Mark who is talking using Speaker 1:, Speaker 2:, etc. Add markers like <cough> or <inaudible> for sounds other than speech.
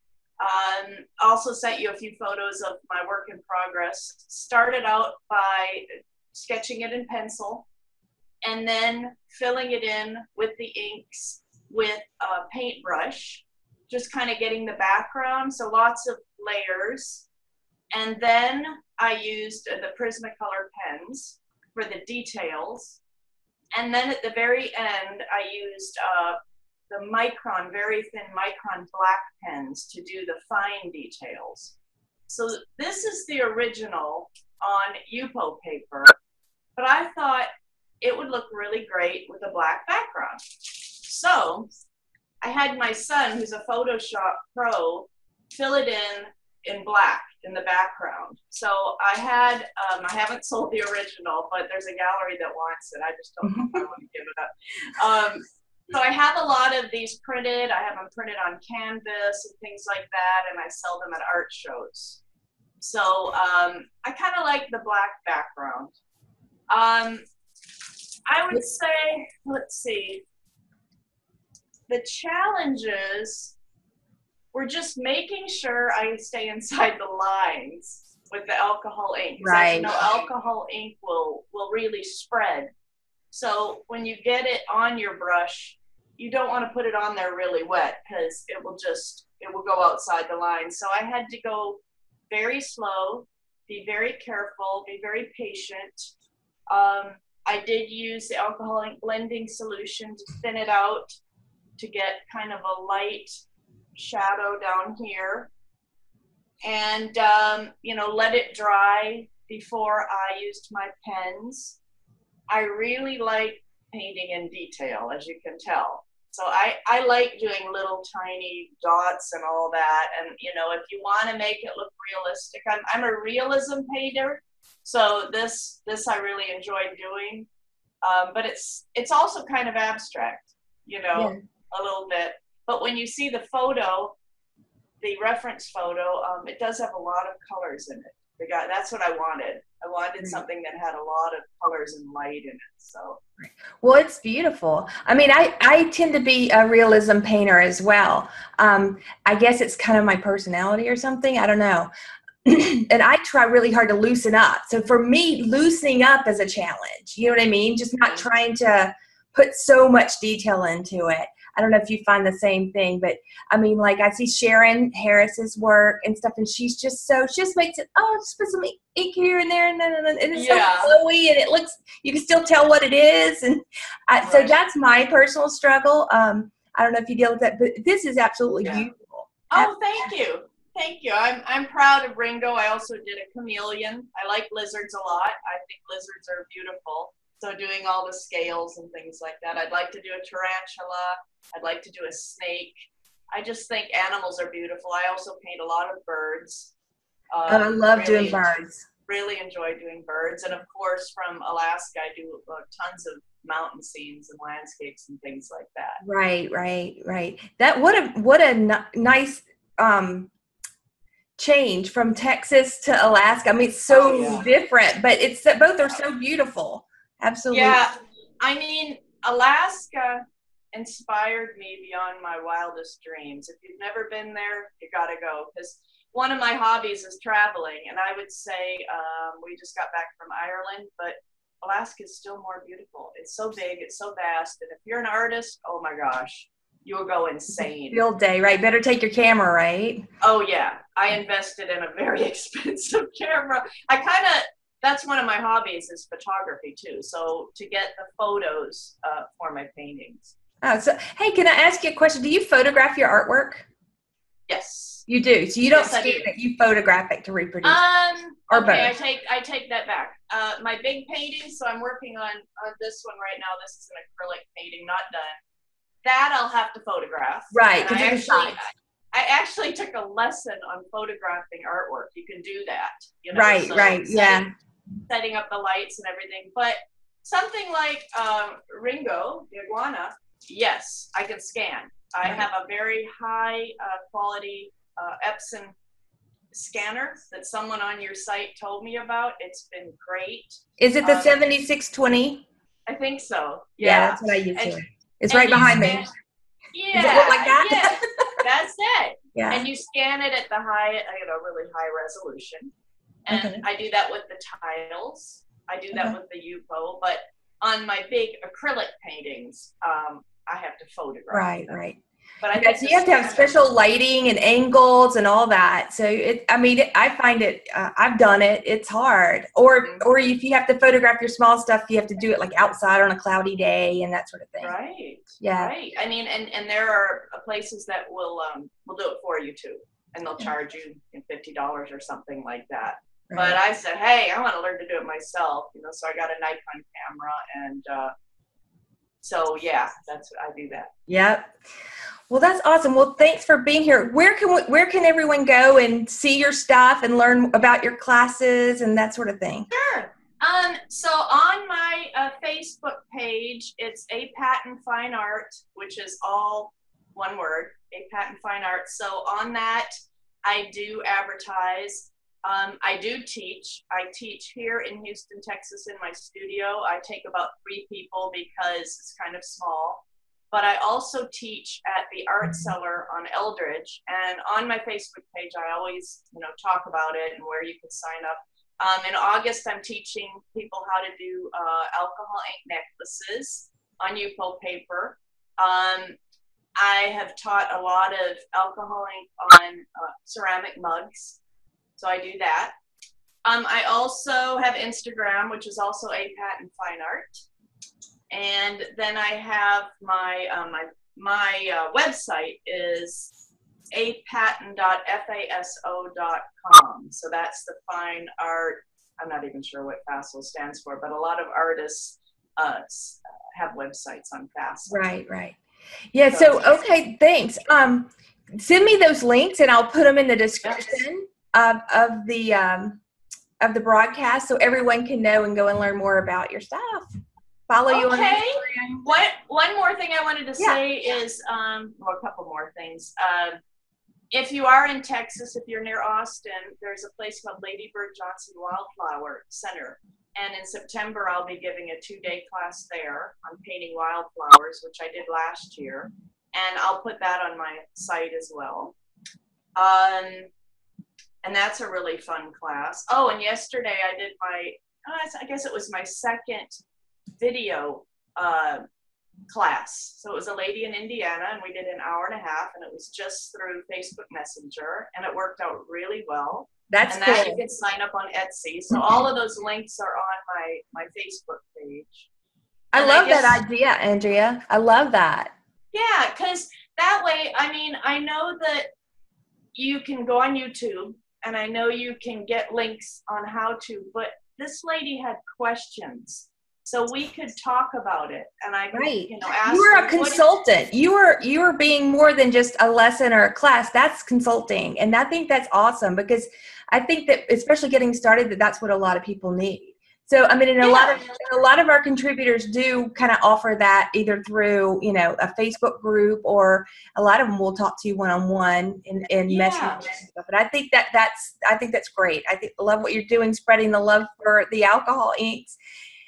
Speaker 1: Um, also sent you a few photos of my work in progress. Started out by sketching it in pencil and then filling it in with the inks with a paintbrush, just kind of getting the background. So lots of layers. And then I used the Prismacolor pens for the details. And then at the very end, I used uh, the micron, very thin micron black pens to do the fine details. So this is the original on Yupo paper, but I thought it would look really great with a black background. So I had my son, who's a Photoshop pro, fill it in in black in the background. So I had, um, I haven't <laughs> sold the original, but there's a gallery that wants it. I just don't know if I want to give it up. Um, so I have a lot of these printed. I have them printed on canvas and things like that, and I sell them at art shows. So um, I kind of like the black background. Um, I would say, let's see, the challenges we're just making sure I stay inside the lines with the alcohol ink.
Speaker 2: Right.
Speaker 1: You know, alcohol ink will will really spread. So when you get it on your brush, you don't want to put it on there really wet because it will just it will go outside the line. So I had to go very slow, be very careful, be very patient. Um, I did use the alcohol ink blending solution to thin it out to get kind of a light shadow down here and um, you know let it dry before I used my pens. I really like painting in detail as you can tell. So I, I like doing little tiny dots and all that. And you know, if you want to make it look realistic, I'm, I'm a realism painter. So this this I really enjoyed doing. Um, but it's it's also kind of abstract, you know, yeah. a little bit. But when you see the photo, the reference photo, um, it does have a lot of colors in it. the guy. That's what I wanted. I wanted something that had a lot of colors and light in it. So
Speaker 2: Well, it's beautiful. I mean, I, I tend to be a realism painter as well. Um, I guess it's kind of my personality or something. I don't know. <clears throat> and I try really hard to loosen up. So for me, loosening up is a challenge. You know what I mean? Just not trying to put so much detail into it. I don't know if you find the same thing, but I mean, like I see Sharon Harris's work and stuff, and she's just so she just makes it. Oh, just put some ink here and there, and, then and it's
Speaker 1: Yeah.
Speaker 2: so flowy, and it looks. You can still tell what it is, and I, so that's my personal struggle. Um, I don't know if you deal with that, but this is absolutely
Speaker 1: Yeah.
Speaker 2: beautiful.
Speaker 1: Oh, thank you. Thank you. I'm, I'm proud of Ringo. I also did a chameleon. I like lizards a lot. I think lizards are beautiful. So doing all the scales and things like that. I'd like to do a tarantula. I'd like to do a snake. I just think animals are beautiful. I also paint a lot of birds.
Speaker 2: Oh, I
Speaker 1: Um,
Speaker 2: love doing birds.
Speaker 1: Really enjoy doing birds. And of course, from Alaska, I do uh, tons of mountain scenes and landscapes and things like that.
Speaker 2: Right, right, right. That what a what a n- nice um change from Texas to Alaska. I mean, it's so
Speaker 1: Oh, yeah.
Speaker 2: different, but it's that both are so beautiful. Absolutely.
Speaker 1: Yeah, I mean, Alaska inspired me beyond my wildest dreams. If you've never been there, you gotta go because one of my hobbies is traveling, and I would say um, we just got back from Ireland, but Alaska is still more beautiful. It's so big, it's so vast, and if you're an artist, oh my gosh, you will go insane.
Speaker 2: Field day, right? Better take your camera, right?
Speaker 1: Oh yeah, I invested in a very <laughs> expensive camera. I kind of that's one of my hobbies is photography too. So to get the photos uh, for my paintings.
Speaker 2: Oh, so hey, can I ask you a question? Do you photograph your artwork?
Speaker 1: Yes.
Speaker 2: You do. So you don't
Speaker 1: Yes, do.
Speaker 2: it; you photograph it to reproduce.
Speaker 1: Um.
Speaker 2: Or
Speaker 1: okay, I take I take that back. Uh, my big painting. So I'm working on on this one right now. This is an acrylic painting, not done. That I'll have to photograph.
Speaker 2: right, because
Speaker 1: I actually. I actually took a lesson on photographing artwork. You can do that. You know,
Speaker 2: Right,
Speaker 1: so
Speaker 2: right,
Speaker 1: setting-
Speaker 2: yeah.
Speaker 1: Setting up the lights and everything. But something like um, Ringo, the iguana, yes, I can scan. I have a very high uh, quality uh, Epson scanner that someone on your site told me about. It's been great.
Speaker 2: Is it the
Speaker 1: um,
Speaker 2: seventy-six twenty?
Speaker 1: I think so.
Speaker 2: Yeah,
Speaker 1: Yeah.
Speaker 2: that's what I use.
Speaker 1: And-
Speaker 2: It's right behind me.
Speaker 1: Yeah.
Speaker 2: Does it look like that?
Speaker 1: yeah, that's it. <laughs>
Speaker 2: Yeah.
Speaker 1: And you scan it at the high, you know, really high resolution. And
Speaker 2: Okay.
Speaker 1: I do that with the tiles. I do that
Speaker 2: Okay.
Speaker 1: with the Yupo. But on my big acrylic paintings, um, I have to photograph.
Speaker 2: Right,
Speaker 1: them.
Speaker 2: right.
Speaker 1: But I
Speaker 2: Yeah, so you have to have special lighting and angles and all that. So it, I mean, it, I find it. Uh, I've done it. It's hard. Or,
Speaker 1: Mhm.
Speaker 2: or if you have to photograph your small stuff, you have to do it like outside on a cloudy day and that sort of thing.
Speaker 1: Right.
Speaker 2: Yeah.
Speaker 1: Right. I mean, and and there are places that will um will do it for you too, and they'll charge you fifty dollars or something like that.
Speaker 2: Right.
Speaker 1: But I said, hey, I want to learn to do it myself, you know. So I got a Nikon camera, and uh, so yeah, that's I do that.
Speaker 2: Yep. Well, that's awesome. Well, thanks for being here. Where can we, where can everyone go and see your stuff and learn about your classes and that sort of thing?
Speaker 1: Sure. Um, so on my uh, Facebook page, it's a Patton fine art, which is all one word, a Patton fine art. So on that, I do advertise. Um, I do teach. I teach here in Houston, Texas, in my studio. I take about three people because it's kind of small. But I also teach at the Art Cellar on Eldridge, and on my Facebook page, I always, you know, talk about it and where you can sign up. Um, in August, I'm teaching people how to do uh, alcohol ink necklaces on Yupo paper. Um, I have taught a lot of alcohol ink on uh, ceramic mugs, so I do that. Um, I also have Instagram, which is also a Patton fine art, and then I have my uh, my my uh, website is apatton.faso.com. So that's the fine art. I'm not even sure what FASO stands for, but a lot of artists uh, have websites on FASO.
Speaker 2: Right, right. Yeah. So, okay, thanks. Um, send me those links and I'll put them in the description of, of the um, of the broadcast so everyone can know and go and learn more about your stuff. Follow you on Instagram.
Speaker 1: What one more thing I wanted to
Speaker 2: Yeah.
Speaker 1: say is um, well, a couple more things. Um, if you are in Texas, if you're near Austin, there's a place called Lady Bird Johnson Wildflower Center. And in September, I'll be giving a two day class there on painting wildflowers, which I did last year. And I'll put that on my site as well. Um, and that's a really fun class. Oh, and yesterday I did my, oh, I guess it was my second video uh, class. So it was a lady in Indiana, and we did an hour and a half, and it was just through Facebook Messenger, and it worked out really well.
Speaker 2: That's
Speaker 1: and
Speaker 2: cool.
Speaker 1: that you can sign up on Etsy. So all of those links are on my my Facebook page.
Speaker 2: I
Speaker 1: And
Speaker 2: love
Speaker 1: guess-
Speaker 2: that idea, Andrea. I love that.
Speaker 1: Yeah, because that way, I mean, I know that you can go on YouTube, and I know you can get links on how to, but this lady had questions. So we could talk about it, and I could,
Speaker 2: Right.
Speaker 1: you know, ask.
Speaker 2: You were a consultant. You were you were being more than just a lesson or a class. That's consulting, and I think that's awesome because I think that especially getting started, that that's what a lot of people need. So I mean, and a lot of and a lot of our contributors do kind of offer that either through you know a Facebook group or a lot of them will talk to you one on one in in
Speaker 1: Yeah.
Speaker 2: messages and stuff. But I think that that's I think that's great. I think love what you're doing, spreading the love for the alcohol inks,